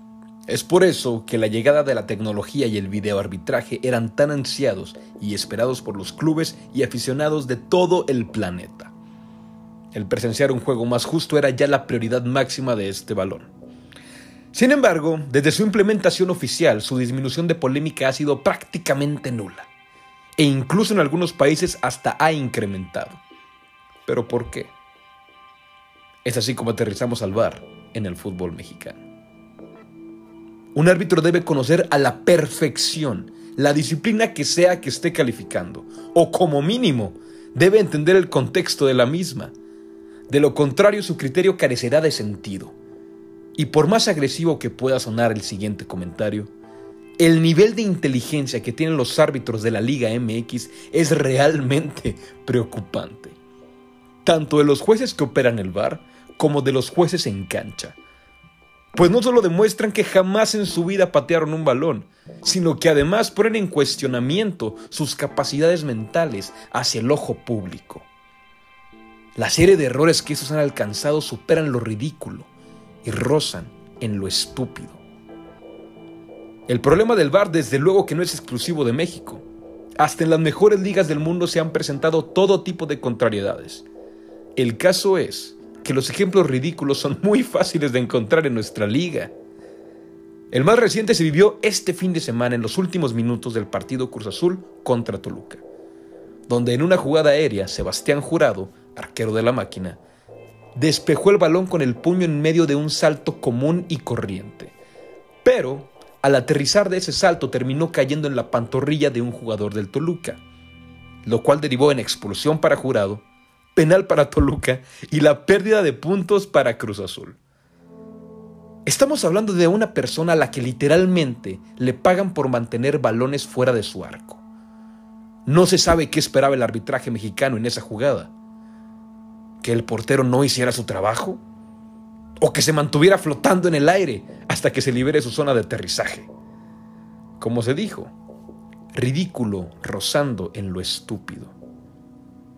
Es por eso que la llegada de la tecnología y el videoarbitraje eran tan ansiados y esperados por los clubes y aficionados de todo el planeta. El presenciar un juego más justo era ya la prioridad máxima de este balón. Sin embargo, desde su implementación oficial, su disminución de polémica ha sido prácticamente nula, e incluso en algunos países hasta ha incrementado. ¿Pero por qué? Es así como aterrizamos al bar en el fútbol mexicano. Un árbitro debe conocer a la perfección la disciplina que sea que esté calificando, o como mínimo, debe entender el contexto de la misma. De lo contrario, su criterio carecerá de sentido. Y por más agresivo que pueda sonar el siguiente comentario, el nivel de inteligencia que tienen los árbitros de la Liga MX es realmente preocupante tanto de los jueces que operan el VAR como de los jueces en cancha. Pues no solo demuestran que jamás en su vida patearon un balón, sino que además ponen en cuestionamiento sus capacidades mentales hacia el ojo público. La serie de errores que esos han alcanzado superan lo ridículo y rozan en lo estúpido. El problema del VAR desde luego que no es exclusivo de México. Hasta en las mejores ligas del mundo se han presentado todo tipo de contrariedades. El caso es que los ejemplos ridículos son muy fáciles de encontrar en nuestra liga. El más reciente se vivió este fin de semana en los últimos minutos del partido Cruz Azul contra Toluca, donde en una jugada aérea Sebastián Jurado, arquero de la máquina, despejó el balón con el puño en medio de un salto común y corriente. Pero, al aterrizar de ese salto terminó cayendo en la pantorrilla de un jugador del Toluca, lo cual derivó en expulsión para Jurado penal para Toluca y la pérdida de puntos para Cruz Azul. Estamos hablando de una persona a la que literalmente le pagan por mantener balones fuera de su arco. No se sabe qué esperaba el arbitraje mexicano en esa jugada. ¿Que el portero no hiciera su trabajo? ¿O que se mantuviera flotando en el aire hasta que se libere su zona de aterrizaje? Como se dijo, ridículo rozando en lo estúpido.